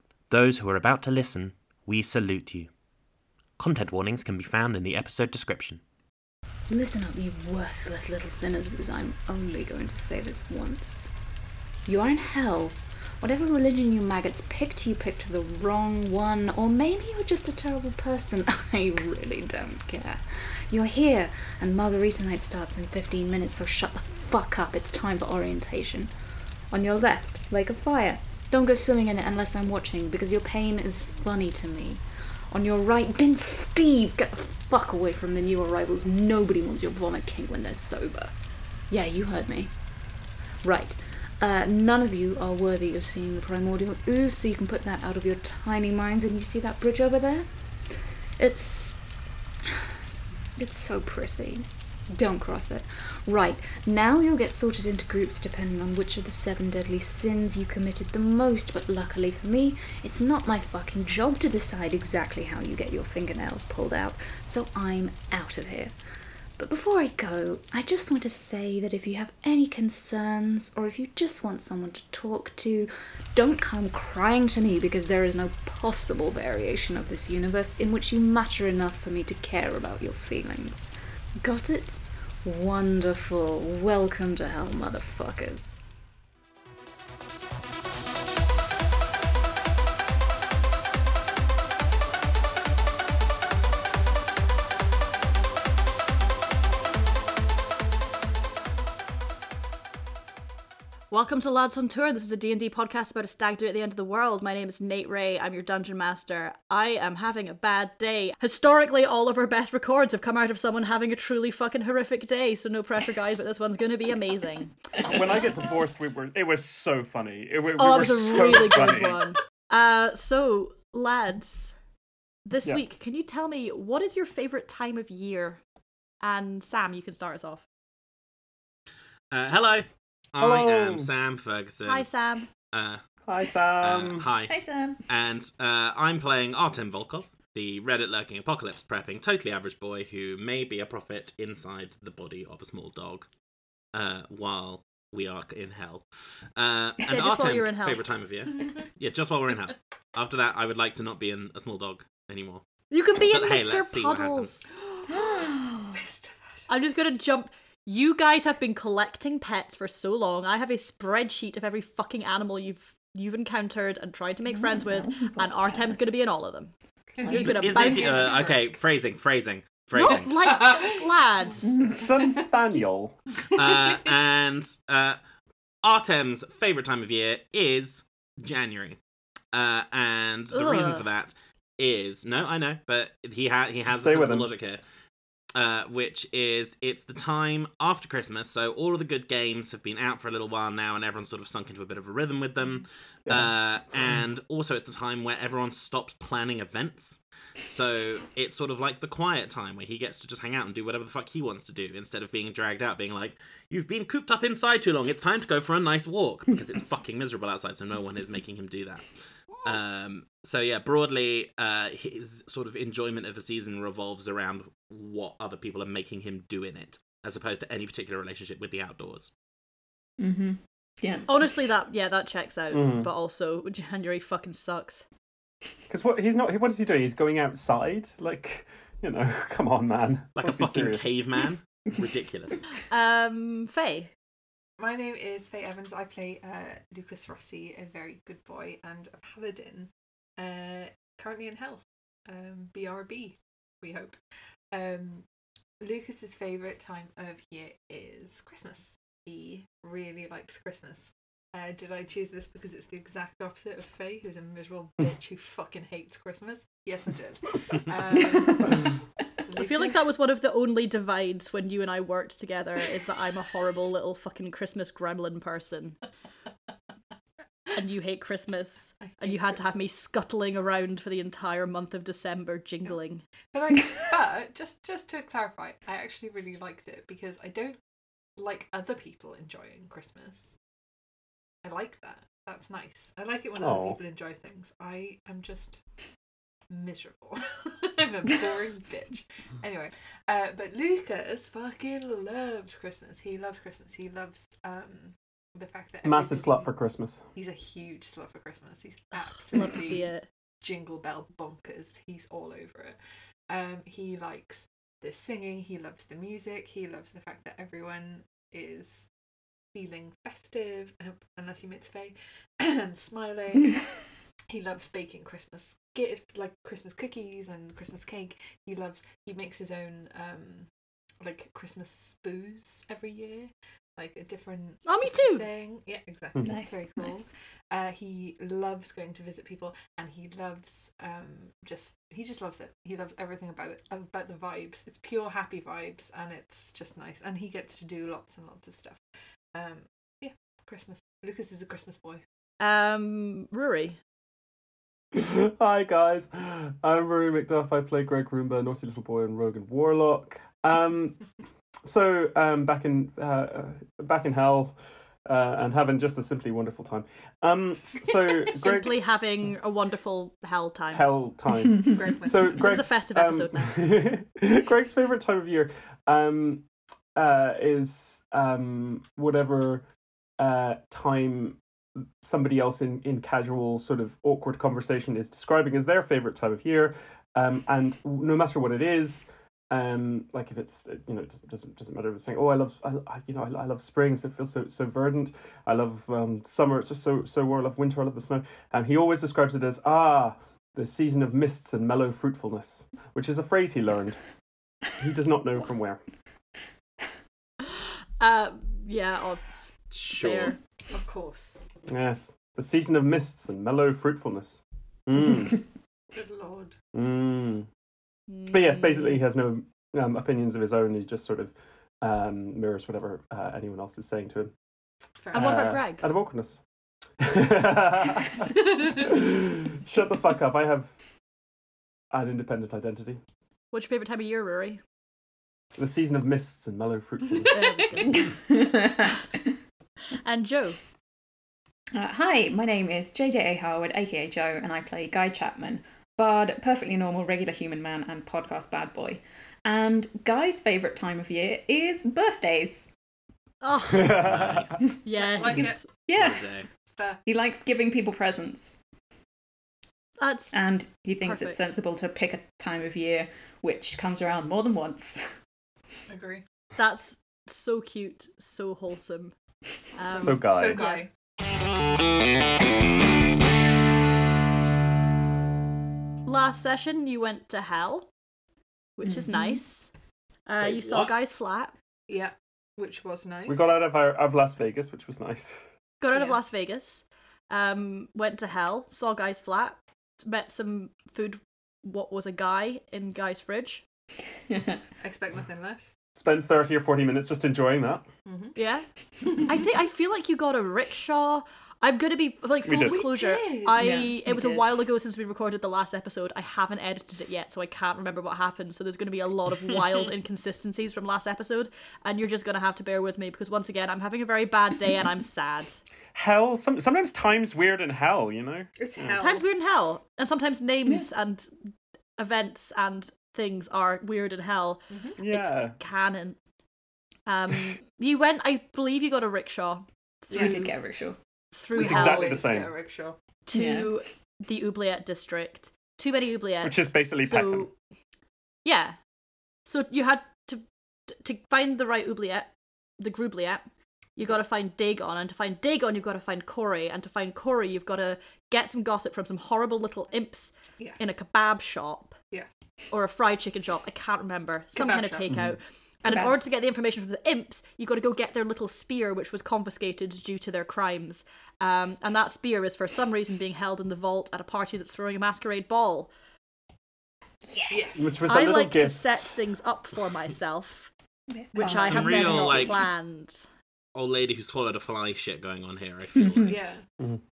Those who are about to listen, we salute you. Content warnings can be found in the episode description. Listen up, you worthless little sinners, because I'm only going to say this once. You are in hell. Whatever religion you maggots picked, you picked the wrong one, or maybe you're just a terrible person. I really don't care. You're here, and Margarita night starts in 15 minutes, so shut the fuck up. It's time for orientation. On your left, lake of fire. Don't go swimming in it unless I'm watching, because your pain is funny to me. On your right, Ben Steve, get the fuck away from the new arrivals. Nobody wants your vomit king when they're sober. Yeah, you heard me. Right. Uh, none of you are worthy of seeing the primordial ooze, so you can put that out of your tiny minds. And you see that bridge over there? It's. It's so pretty. Don't cross it. Right, now you'll get sorted into groups depending on which of the seven deadly sins you committed the most, but luckily for me, it's not my fucking job to decide exactly how you get your fingernails pulled out, so I'm out of here. But before I go, I just want to say that if you have any concerns or if you just want someone to talk to, don't come crying to me because there is no possible variation of this universe in which you matter enough for me to care about your feelings. Got it? Wonderful. Welcome to hell, motherfuckers. Welcome to Lads on Tour. This is a D&D podcast about a stag do at the end of the world. My name is Nate Ray. I'm your dungeon master. I am having a bad day. Historically, all of our best records have come out of someone having a truly fucking horrific day, so no pressure guys, but this one's going to be amazing. when I get divorced, we were it was so funny. It, we, we Oh, that were was a so really funny. good one. Uh so, lads, this Yeah. week can you tell me what is your favorite time of year? And Sam, you can start us off. Uh, hello. Hello. I am Sam Ferguson. Hi Sam. Um, Uh, Hi uh, Sam. hi. Sam. And uh, I'm playing Artem Volkov, the Reddit lurking apocalypse prepping, totally average boy who may be a prophet inside the body of a small dog uh, while we are in hell. Uh, and just while Artem's you're in hell. favourite time of year. yeah, just while we're in hell. After that, I would like to not be in a small dog anymore. You can be in But hey, let's Mr. see what Puddles. Christopher. I'm just gonna jump. You guys have been collecting pets for so long. I have a spreadsheet of every fucking animal you've you've encountered and tried to make friends with, and Artem's gonna be in all of them. You're just gonna Is bounce. it? Uh, okay, phrasing, phrasing, Not phrasing. like lads. Sam Nathaniel. uh, and uh, Artem's favorite time of year is January, uh, and the reason Ugh. for that is no, I know, but he ha- he has Stay a with sense of him. logic here, uh, which is it's the time after Christmas, so all of the good games have been out for a little while now, and everyone's sort of sunk into a bit of a rhythm with them. Uh, and also, it's the time where everyone stops planning events. So it's sort of like the quiet time where he gets to just hang out and do whatever the fuck he wants to do instead of being dragged out, being like, you've been cooped up inside too long. It's time to go for a nice walk because it's fucking miserable outside, so no one is making him do that. Um, so yeah, broadly, uh, his sort of enjoyment of the season revolves around what other people are making him do in it, as opposed to any particular relationship with the outdoors. Mm-hmm. Yeah. Honestly, that yeah, that checks out. Mm. But also, January fucking sucks. Because what he's not. What is he doing? He's going outside. Like you know. Come on, man. Like Let's a be fucking serious. caveman. Ridiculous. Um, Faye, My name is Faye Evans. I play uh, Lucas Rossi, a very good boy and a paladin. Uh, currently in hell. Um, BRB, we hope. Um, Lucas's favourite time of year is Christmas. He really likes Christmas. Uh, did I choose this because it's the exact opposite of Faye, who's a miserable bitch who fucking hates Christmas? Yes, I did. Um, I feel like Lucas- that was one of the only divides when you and I worked together. Is that I'm a horrible little fucking Christmas gremlin person, and you hate Christmas. I And you hate had to have me scuttling around for the entire month of December jingling. But I, but just just to clarify, I actually really liked it because I don't like other people enjoying Christmas. I like that. That's nice. I like it when Aw. other people enjoy things. I am just miserable. I'm a boring bitch. Anyway, uh, but Lucas fucking loves Christmas. He loves Christmas. He loves um, the fact that Massive everybody- slut for Christmas. He's a huge slut for Christmas. He's Love to see absolutely it. jingle bell bonkers. He's all over it. Um, he likes the singing. He loves the music. He loves the fact that everyone is feeling festive, um, unless he meets Faye, and smiling. He loves baking Christmas gift like Christmas cookies and Christmas cake. He loves he makes his own um like Christmas booze every year. Like a different Oh, me too. thing. Yeah, exactly. It's nice. Very cool. nice. Uh, he loves going to visit people and he loves um just he just loves it. He loves everything about it, about the vibes. It's pure happy vibes and it's just nice. And he gets to do lots and lots of stuff. Um yeah, Christmas. Lucas is a Christmas boy. Um, Rory. Hi guys, I'm Rory McDuff. I play Greg Roomba, naughty little boy, and Rogue and Warlock. Um, so um, back in uh, back in hell, uh, and having just a simply wonderful time. Um, so simply Greg's having a wonderful hell time. hell time. Greg went So to- Greg's, a festive episode now. Greg's favorite time of year um, uh, is um, whatever uh, time somebody else in, in casual sort of awkward conversation is describing as their favorite time of year, um, and no matter what it is. Um, like if it's you know it doesn't- doesn't doesn't matter if it's saying oh I love I, I- you know I, I love spring so it feels so so verdant I love um summer it's just so so warm I love winter I love the snow and he always describes it as ah the season of mists and mellow fruitfulness, which is a phrase he learned. He does not know from where. Uh, yeah, or Sure. fair. Of course. Yes, the season of mists and mellow fruitfulness. Mm. Good lord. mm. But yes, basically Mm. he has no um, opinions of his own. He just sort of um, mirrors whatever uh, anyone else is saying to him. Fair And what enough. about Uh, Greg? Out of awkwardness. Shut the fuck up. I have an independent identity. What's your favorite time of year, Rory? The season of mists and mellow fruitfulness. There we go. and Joe. Uh, hi, my name is JJA Howard, aka Joe, and I play Guy Chapman, bard, perfectly normal, regular human man, and podcast bad boy. And Guy's favourite time of year is birthdays. Oh, Nice. yes. Like it. Yeah, Holiday. Fair. he likes giving people presents, That's and he thinks Perfect. it's sensible to pick a time of year which comes around more than once. Agree. that's so cute, so wholesome. Um, So guy. So guy. last session, you went to hell, which is Mhm. nice. Uh, Mm-hmm. Wait, you saw what? Guy's flat. Yeah. Which was nice. We got out of our, of Las Vegas, which was nice. got out of Yeah. Las Vegas, um, went to hell, saw Guy's flat, met some food. What was a guy in Guy's fridge? Expect nothing less. Spend thirty or forty minutes just enjoying that. Yeah, I think I feel like you got a rickshaw. I'm gonna be like We full did. We disclosure. did. I Yeah, we it was a did. while ago since we recorded the last episode. I haven't edited it yet, so I can't remember what happened. So there's gonna be a lot of wild inconsistencies from last episode, and you're just gonna have to bear with me because once again, I'm having a very bad day and I'm sad. Hell, some, sometimes time's weird in hell, you know. It's hell. Times weird in hell, and sometimes names and events and things are weird in hell. Yeah, It's canon. Um, you went, I believe, you got a rickshaw Yeah. we did get a rickshaw. through It's hell exactly the always get same. a rickshaw. to the Oubliette district. Too many Oubliettes, which is basically so Peckham. yeah. So you had to to find the right Oubliette, the Groubliette. You got to find Dagon, and to find Dagon, you've got to find Corey, and to find Corey, you've got to get some gossip from some horrible little imps Yes. in a kebab shop Yeah. or a fried chicken shop. I can't remember. Some Kebab kind of shop. takeout. And in Kebabs. order to get the information from the imps, you've got to go get their little spear, which was confiscated due to their crimes. Um, and that spear is, for some reason, being held in the vault at a party that's throwing a masquerade ball. Yes. Which was a I little like to gift. set things up for myself, which Awesome. I have then Surreal, not like- planned. Old lady who swallowed a fly shit going on here, I feel. like. Yeah.